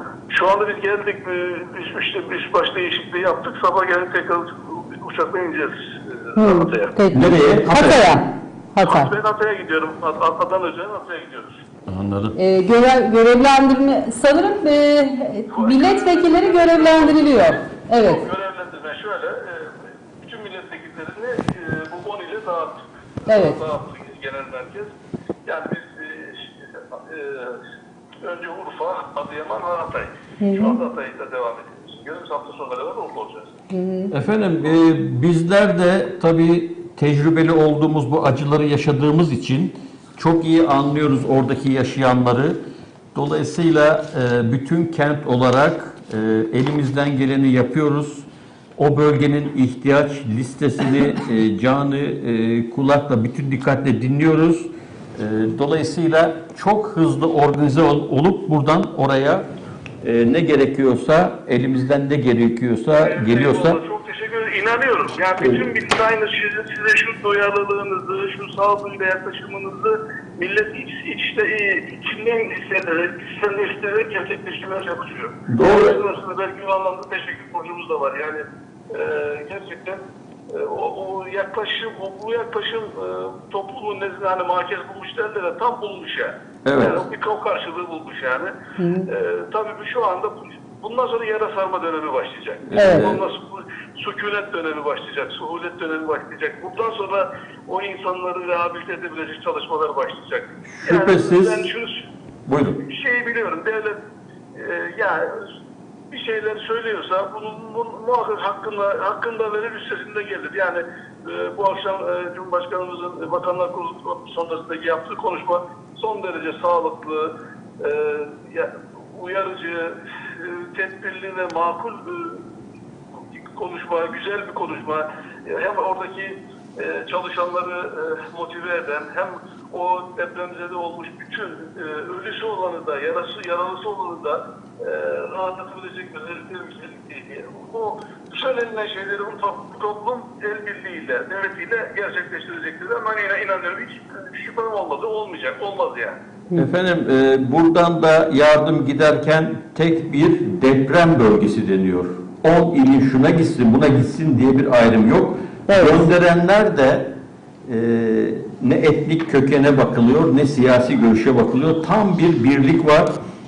Şu anda biz geldik, e, biz işte biz baş değişikliği yaptık. Sabah geldik tekrar uçakla ineceğiz e, Hı, Hatay'a. Nereye? Hatay'a. Hatay. Ben Hatay'a gidiyorum. Hatay'dan özel Hatay'a gidiyoruz. Anladım. Ee, görev, görevlendirme sanırım e, milletvekilleri görevlendiriliyor. Evet. Görevlendirme şöyle, e, bütün milletvekillerini e, bu 10 ile dağıttı. Evet. Dağıttı genel merkez. Yani biz e, e, önce Urfa, Adıyaman ve Hatay. Şu anda Hatay'da devam ediyoruz. Görüyoruz hafta sonuna kadar orada olacağız. Efendim e, bizler de tabii tecrübeli olduğumuz bu acıları yaşadığımız için çok iyi anlıyoruz oradaki yaşayanları. Dolayısıyla e, bütün kent olarak e, elimizden geleni yapıyoruz. O bölgenin ihtiyaç listesini e, canı e, kulakla bütün dikkatle dinliyoruz. E, dolayısıyla çok hızlı organize ol- olup buradan oraya e, ne gerekiyorsa elimizden ne gerekiyorsa geliyorsa Eyvallah, Çok teşekkür ederim. İnanıyorum. Yani bütün millet aynı size, size şu duyarlılığınızı, şu sağduyuyla yaklaşımınızı millet iç, içte, e, içinden hissederek, içten hissederek gerçekleştirmeye çalışıyor. Doğru. Aslında belki o anlamda teşekkür borcumuz da var. Yani e, gerçekten e, o, o yaklaşım, o, bu yaklaşım e, toplumun nezdinde hani merkez bulmuş derler ya tam bulmuş yani. Evet. Yani o bir kav karşılığı bulmuş yani. E, tabii bu şu anda bundan sonra yara sarma dönemi başlayacak. Evet. Ondan sonra sükunet dönemi başlayacak, suhulet dönemi başlayacak. Bundan sonra o insanları rehabilite edebilecek çalışmalar başlayacak. Şüphesiz. Yani ben şunu buyurun. şeyi biliyorum. Devlet e, yani bir şeyler söylüyorsa bunun mu- muhakkak hakkında hakkında verir üstesinde gelir. Yani e, bu akşam e, Cumhurbaşkanımızın e, Bakanlar Kurulu sonrasındaki yaptığı konuşma son derece sağlıklı, e, ya, uyarıcı, tedbirli ve makul e, konuşma, güzel bir konuşma. E, Hem oradaki e, çalışanları e, motive eden, hem o depremzede olmuş bütün e, ölüsü olanı da, yarası, yaralısı olanı da e, rahatlatabilecek özellikleri güzellikleri. Bu söylenilen şeyleri bu to- toplum el birliğiyle, devletiyle gerçekleştirecektir. Ama yine inanıyorum hiç şüphem olmadı, olmayacak, olmaz yani. Efendim e, buradan da yardım giderken tek bir deprem bölgesi deniyor. 10 ilin şuna gitsin buna gitsin diye bir ayrım yok. Evet. Gönderenler de e, ne etnik kökene bakılıyor ne siyasi görüşe bakılıyor. Tam bir birlik var.